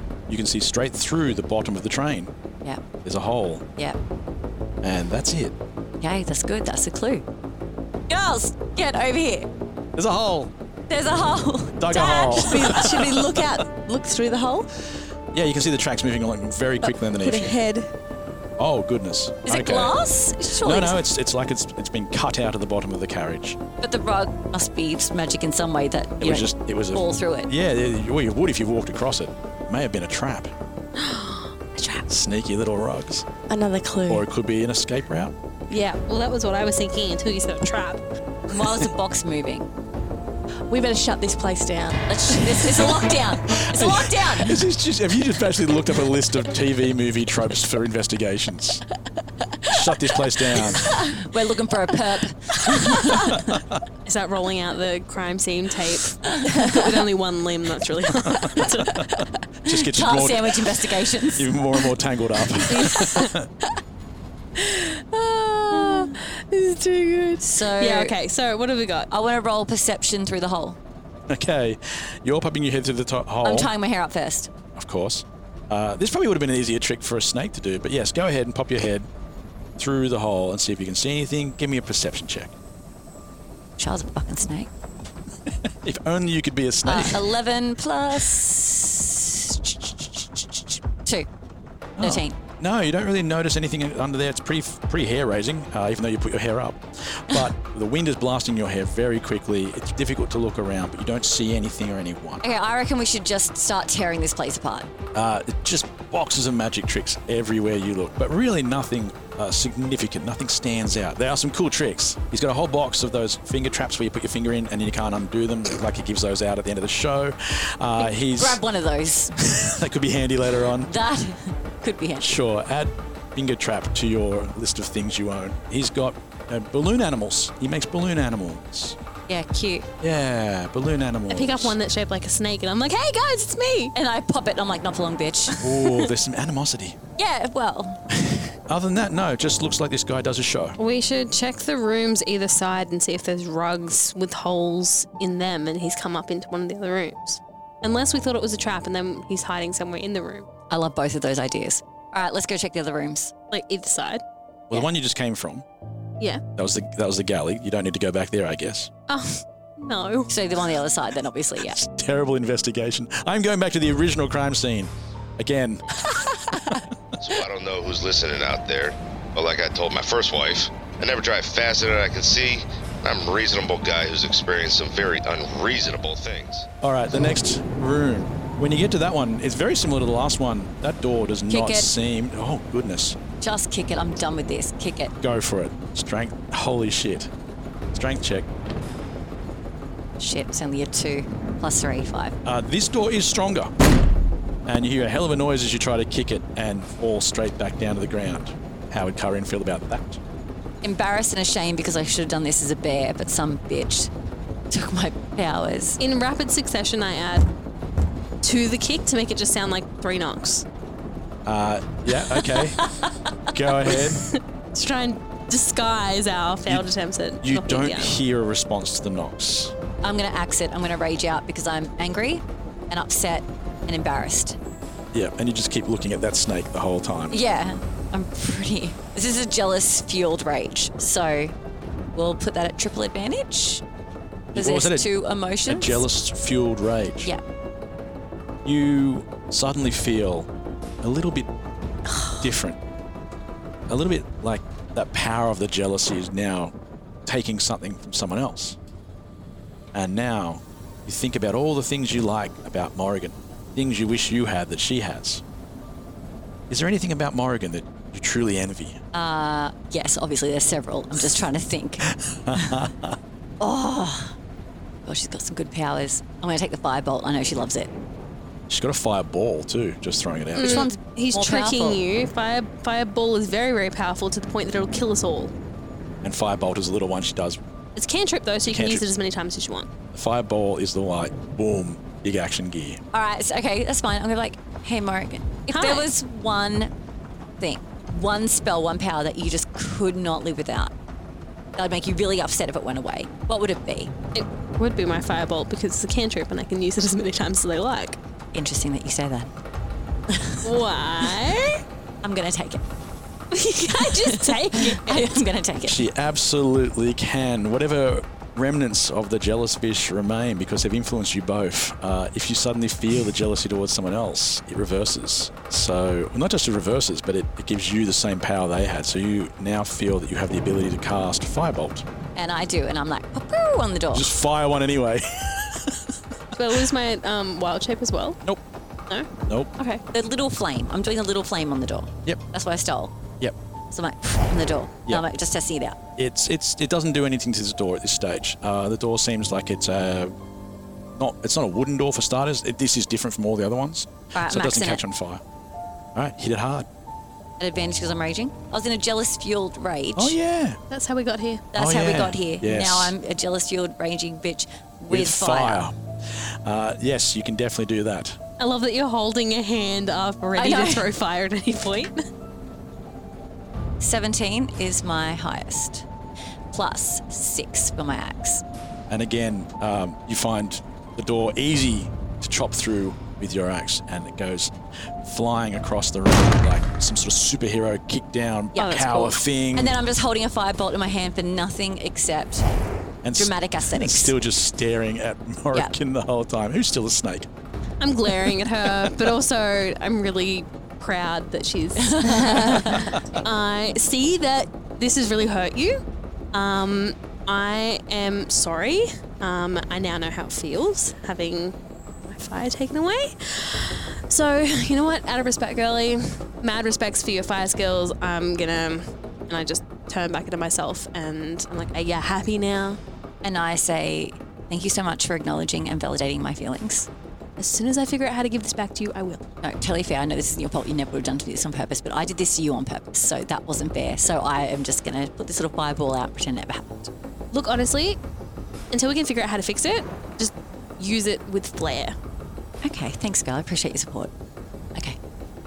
you can see straight through the bottom of the train. Yeah, There's a hole, yeah. and that's it. Okay, that's good. That's a clue. Girls, get over here. There's a hole. There's a hole. Dug Dad. a hole. Should we, should we look out, look through the hole? Yeah, you can see the tracks moving along very quickly Put underneath a you. head. Oh goodness. Is it glass? Surely No, no, it's it's like it's it's been cut out of the bottom of the carriage. But the rug must be magic in some way that It you was don't just it was a fall through it. Yeah, it- well you would if you walked across it. It may have been a trap. A trap. Sneaky little rugs. Another Or clue. it could be an escape route. Yeah, well, that was what I was thinking until you said trap. Why was the box moving? We better shut this place down. Let's, it's, it's a lockdown. It's a lockdown. Is this just have you just actually looked up a list of TV movie tropes for investigations? Shut this place down. We're looking for a perp. Is that rolling out the crime scene tape with only one limb? That's really hard. Just gets you Child more, sandwich investigations. even more and more tangled up. Ah, this is too good. So yeah. Okay. So what have we got? I want to roll perception through the hole. okay. You're popping your head through the to- hole. I'm tying my hair up first. of course. Uh, this probably would have been an easier trick for a snake to do, but yes, go ahead and pop your head through the hole and see if you can see anything. Give me a perception check. Charles a fucking snake. If only you could be a Uh, snake. 11 plus 13. No, you don't really notice anything in- under there. It's pretty pretty hair raising, uh, even though you put your hair up. But the wind is blasting your hair very quickly. It's difficult to look around, but you don't see anything or anyone. Okay, I reckon we should just start tearing this place apart. Uh, it just boxes of magic tricks everywhere you look, but really nothing uh, significant. Nothing stands out. There are some cool tricks. He's got a whole box of those finger traps where you put your finger in and then you can't undo them. Like he gives those out at the end of the show. Uh, he's Grab one of those. that could be handy later on. That could be handy. Sure, add finger trap to your list of things you own. He's got uh, balloon animals. He makes balloon animals. Yeah, cute. Yeah, balloon animals. I pick up one that's shaped like a snake, and I'm like, "Hey guys, it's me!" And I pop it and I'm like, not for long, bitch. Oh, there's some animosity. yeah, well, Other than that, no, it just looks like this guy does a show. We should check the rooms either side and see if there's rugs with holes in them, and he's come up into one of the other rooms. Unless we thought it was a trap, and then he's hiding somewhere in the room, I love both of those ideas. All right, let's go check the other rooms. like either side. Well, the one you just came from, Yeah. that was the that was the galley. You don't need to go back there, I guess. Oh no. So the one on the other side, then obviously, yeah. Terrible investigation. I'm going back to the original crime scene. Again, So I don't know who's listening out there, but like I told my first wife, I never drive faster than I can see. I'm a reasonable guy who's experienced some very unreasonable things. all right, the next room. When you get to that one, it's very similar to the last one. That door does not it. seem. Oh goodness. Just kick it. I'm done with this. Kick it. Go for it. Strength. Holy shit. Strength check. Shit, it's only a two plus three, five. Uh, this door is stronger. And you hear a hell of a noise as you try to kick it and fall straight back down to the ground. How would Karin feel about that? Embarrassed and ashamed because I should have done this as a bear, but some bitch took my powers. In rapid succession, I add to the kick to make it just sound like three knocks Uh, yeah, okay. Go ahead. to try and disguise our failed attempts at You knocking it don't down. hear a response to the knocks. I'm going to axe it. I'm going to rage out because I'm angry and upset and embarrassed. Yeah, and you just keep looking at that snake the whole time. Yeah, I'm pretty. This is a jealous fueled rage. So we'll put that at triple advantage. Because What was that, there's a- two A emotions. jealous fueled rage. Yeah. You suddenly feel a little bit different. A little bit like that power of the jealousy is now taking something from someone else. And now you think about all the things you like about Morrigan, things you wish you had that she has. Is there anything about Morrigan that you truly envy? Yes, obviously there's several. I'm just trying to think. oh, gosh, she's got some good powers. I'm going to take the firebolt. I know she loves it. She's got a fireball too, just throwing it out. Mm. Which one's He's more tricking powerful? you. Fire fireball is very very powerful to the point that it'll kill us all. And firebolt is a little one she does It's cantrip though, so you can use Cantrip. it as many times as you want. Fireball is the like boom big action gear. All right, so, okay, that's fine. I'm going to be like, hey, Morgan, if there Hi. was one thing, one spell, one power that you just could not live without, that would make you really upset if it went away, what would it be? It would be my firebolt because it's a cantrip and I can use it as many times as I like. Interesting that you say that. Why? I'm going to take it. I just take it. I'm going to take it. She absolutely can. Whatever remnants of the jealous fish remain because they've influenced you both. Uh, if you suddenly feel the jealousy towards someone else, it reverses. So well, not just it reverses, but it, it gives you the same power they had. So you now feel that you have the ability to cast firebolt. And I do, and I'm like, poo on the door. Just fire one anyway. Do I lose my um, wild shape as well? nope. No? Nope. Okay. The little flame. I'm doing a little flame on the door. Yep. That's what I stole. Yep. So I'm like, on the door. And Yeah. I'm like, just testing it out. It's it's it doesn't do anything to the door at this stage. Uh, the door seems like it's a not it's not a wooden door for starters. It, this is different from all the other ones, Alright, so it doesn't maxing catch it. on fire. All right, hit it hard. At advantage because I'm raging. I was in a jealous fueled rage. Oh yeah, That's how we got here. That's Oh, how we yeah. got here. Yes. Now I'm a jealous fueled raging bitch with, fire. Uh, yes, you can definitely do that. I love that you're holding a hand up ready I know. to throw fire at any point. 17 is my highest. Plus six for my axe. And again, um, you find the door easy to chop through with your axe, and it goes flying across the room like some sort of superhero kick down Yeah, that's power cool. thing. And then I'm just holding a firebolt in my hand for nothing except and dramatic aesthetics. Still just staring at Morrigan the whole time. Who's still a snake? I'm glaring at her, but also I'm really proud that she's. I see that this has really hurt you. Um, I am sorry. Um, I now know how it feels having my fire taken away. So, you know what? Out of respect, girly, mad respects for your fire skills. I'm gonna. And I just turn back into myself and I'm like, are you happy now? And I say, thank you so much for acknowledging and validating my feelings. As soon as I figure out how to give this back to you, I will. No, totally fair. I know this isn't your fault. You never would have done this on purpose, but I did this to you on purpose, so that wasn't fair. So I am just going to put this little fireball out and pretend it never happened. Look, honestly, until we can figure out how to fix it, just use it with flair. Okay, thanks, girl. I appreciate your support. Okay,